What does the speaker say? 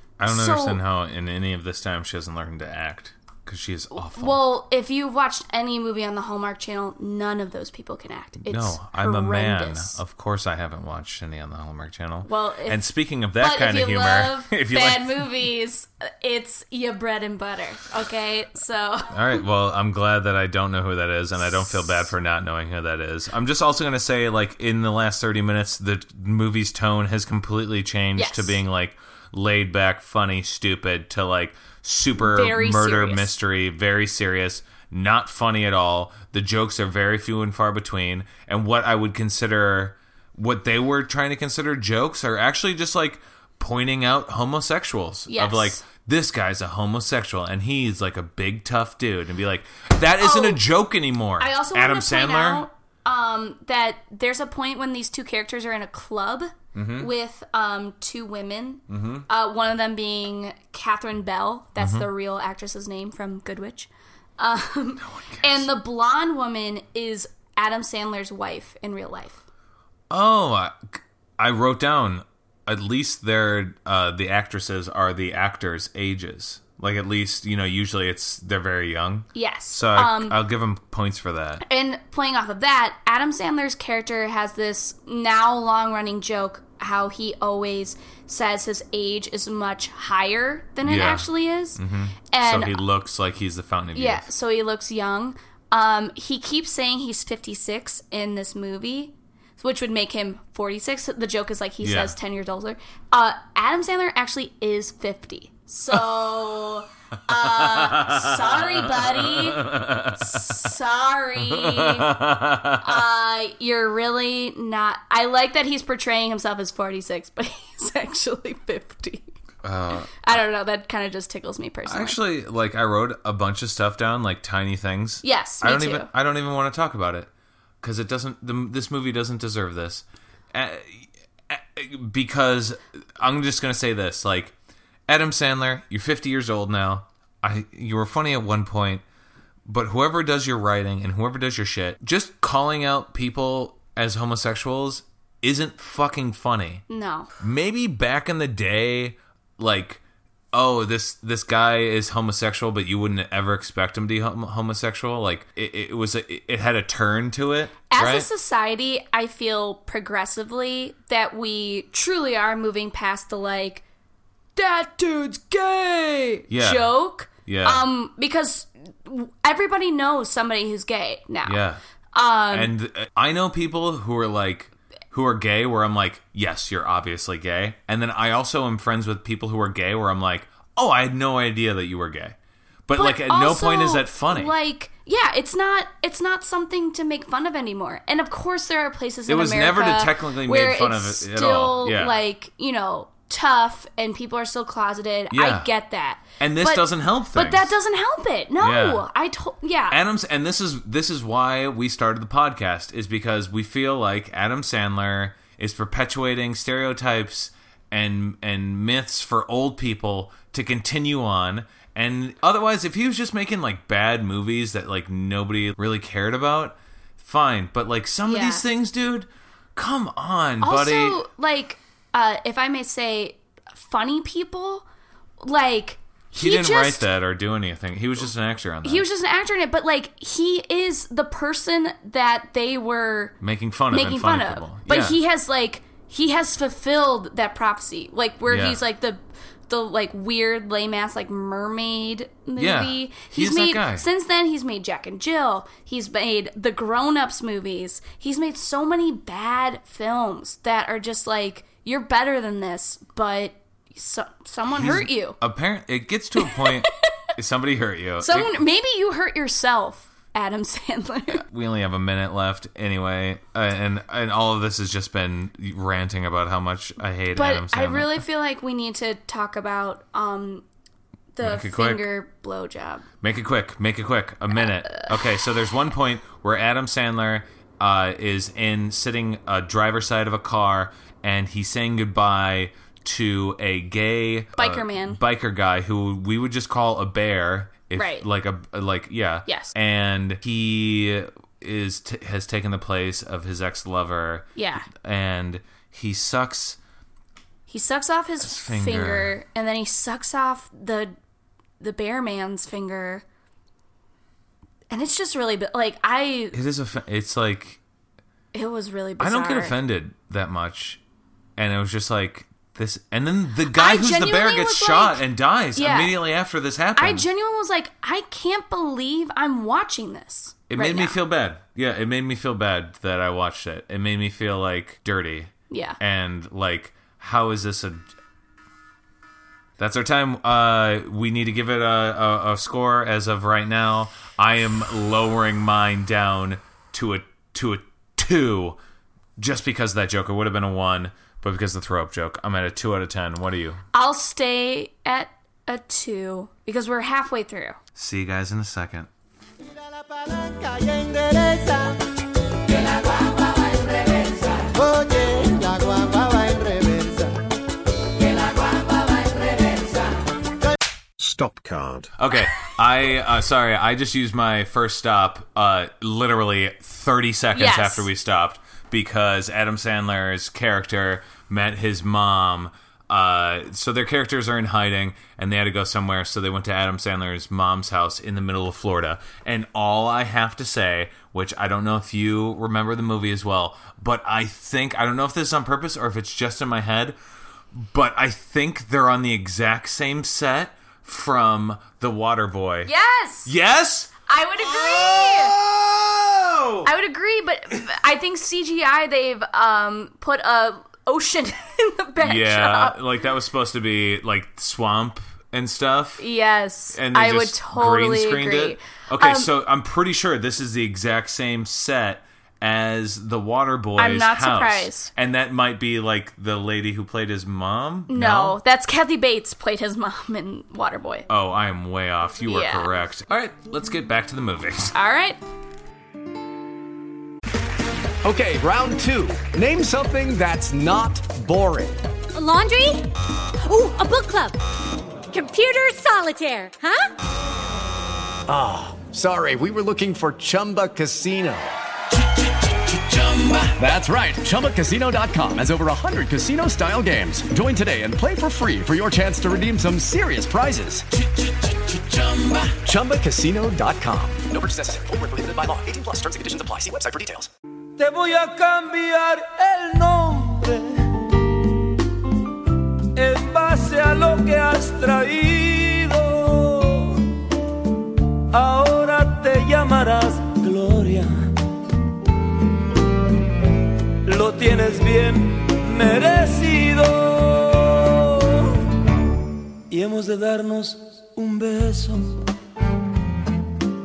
I don't So- understand how in any of this time she hasn't learned to act because she is awful. Well, if you've watched any movie on the Hallmark Channel, none of those people can act. It's no, I'm a man. horrendous. Of course, I haven't watched any on the Hallmark Channel. Well, if- and speaking of that but kind if of you humor, love if you bad like, movies, it's your bread and butter. Okay, so all right. Well, I'm glad that I don't know who that is, and I don't feel bad for not knowing who that is. I'm just also going to say, like, in the last 30 minutes, the movie's tone has completely changed Yes. to being like laid back, funny, stupid, to like super Very murder serious. mystery, very serious. Not funny at all. The jokes are very few and far between. And what I would consider what they were trying to consider jokes are actually just like pointing out homosexuals Yes. of like this guy's a homosexual and he's like a big tough dude and be like that isn't a joke anymore Oh, I also adam want to sandler point out um, that there's a point when these two characters are in a club Mhm. with um, two women. Mhm. Uh, one of them being Catherine Bell. That's Mhm. the real actress's name from Good Witch. Um, and the blonde woman is Adam Sandler's wife in real life. oh I, I wrote down at least they're uh, the actresses are the actors ages like at least you know usually it's they're very young Yes. so I, Um, i'll give them points for that And playing off of that, Adam Sandler's character has this now long running joke how he always says his age is much higher than it Yeah. actually is. Mhm. And so he looks like he's the fountain of yeah, youth. so he looks young. Um, he keeps saying he's 56 in this movie, which would make him 46. The joke is like he Yeah. says 10 years older. Uh, Adam Sandler actually is 50. So uh, sorry, buddy. Sorry. Uh, you're really not. I like that he's portraying himself as 46, but he's actually 50. Uh, I don't know. That kind of just tickles me personally. actually, like I wrote a bunch of stuff down, like tiny things. Yes, I me don't too. even. I don't even want to talk about it because it doesn't. The, this movie doesn't deserve this. Uh, uh, because I'm just gonna say this: like Adam Sandler, you're 50 years old now. I you were funny at one point, but whoever does your writing and whoever does your shit, just calling out people as homosexuals isn't fucking funny no. maybe back in the day like oh this this guy is homosexual but you wouldn't ever expect him to be hom- homosexual like it, it was a, it had a turn to it As right a society, I feel progressively that we truly are moving past the like that dude's gay Yeah. joke. Yeah. Um, because everybody knows somebody who's gay now. yeah Um, and uh, i know people who are like who are gay where i'm like yes you're obviously gay and then i also am friends with people who are gay where i'm like oh i had no idea that you were gay but, like at no also, point is that funny Like, yeah, it's not it's not something to make fun of anymore. And of course, there are places It in was never America to technically where make fun it's of it at still all. Yeah. like you know tough, and people are still closeted. Yeah. I get that, And this doesn't help But that things. doesn't help it. No, Yeah. I told yeah. Adams and this is this is why we started the podcast is because we feel like Adam Sandler is perpetuating stereotypes and and myths for old people to continue on and otherwise if he was just making like bad movies that like nobody really cared about fine but like some of Yeah. these things dude come on buddy also, like, uh, if I may say, funny people, like he, he, didn't just write that or do anything he was just an actor on that he was just an actor in it, but like he is the person that they were making fun of making and fun funny of. people But Yeah. he has like he has fulfilled that prophecy, like where Yeah. he's like the the like weird lame ass like mermaid movie. Yeah. He's, He's that made guy. since then. He's made Jack and Jill. He's made the grown ups movies. He's made so many bad films that are just like you're better than this, but so, someone He's- hurt you. apparently it gets to a point somebody hurt you It- Someone maybe you hurt yourself. Adam Sandler. we only have a minute left anyway, uh, and and all of this has just been ranting about how much I hate Adam But Sandler. I really feel like we need to talk about um the Make it quick. finger blowjob. make it quick, make it quick, a minute. Okay, so there's one point where Adam Sandler uh, is in sitting uh, driver's side of a car, and he's saying goodbye to a gay Biker uh, man. biker guy who we would just call a bear. If, Right. Like a like yeah. Yes. And he is t- has taken the place of his ex lover. Yeah. and he sucks. He sucks off his, His finger. finger. and then he sucks off the the bear man's finger. And it's just really bi- like I It is a. It's like it was really bizarre. I don't get offended that much, and it was just like this. And then the guy I who's the bear genuinely gets was shot like- and dies Yeah. immediately after this happened. I genuinely was like, I can't believe I'm watching this. it right made me now. feel bad. Yeah, it made me feel bad that I watched it. It made me feel like dirty. Yeah. and like how is this a? That's our time. Uh, we need to give it a, a, a score as of right now. I am lowering mine down to a to a two, just because that joker would have been a one, but because of the throw up joke, I'm at a two out of ten. What are you? I'll stay at a two because we're halfway through. See you guys in a second. Oye, la guagua va en reversa. Que la guagua va en reversa. Stop card. Okay, I uh, sorry, I just used my first stop uh, literally 30 seconds Yes. after we stopped because Adam Sandler's character met his mom Uh, so their characters are in hiding and they had to go somewhere. So they went to Adam Sandler's mom's house in the middle of Florida. And all I have to say, which I don't know if you remember the movie as well, but I think, I don't know if this is on purpose or if it's just in my head, but I think they're on the exact same set from The Water Boy. Yes. Yes? Oh! I would agree. I would agree, but I think CGI they've um, put a ocean in the backdrop. Yeah, like that was supposed to be like swamp and stuff. Yes, and they I just would totally green screened agree. it. Okay, Um, so I'm pretty sure this is the exact same set as the Water Boys. I'm not house. surprised. and that might be like the lady who played his mom. No, that's Kathy Bates played his mom in Waterboy. Oh, I am way off. You Yeah. are correct. All right, let's get back to the movies. All right. Okay, round two. Name something that's not boring. laundry? Ooh, a book club. Computer solitaire, huh? Ah, sorry, we were looking for Chumba Casino. That's right, ChumbaCasino.com has over 100 casino style games. Join today and play for free for your chance to redeem some serious prizes. ChumbaCasino.com. No purchase necessary, forward prohibited by law, 18 plus terms and conditions apply. See website for details. Te voy a cambiar el nombre en base a lo que has traído. Ahora te llamarás Gloria. Lo tienes bien merecido. Y hemos de darnos un beso.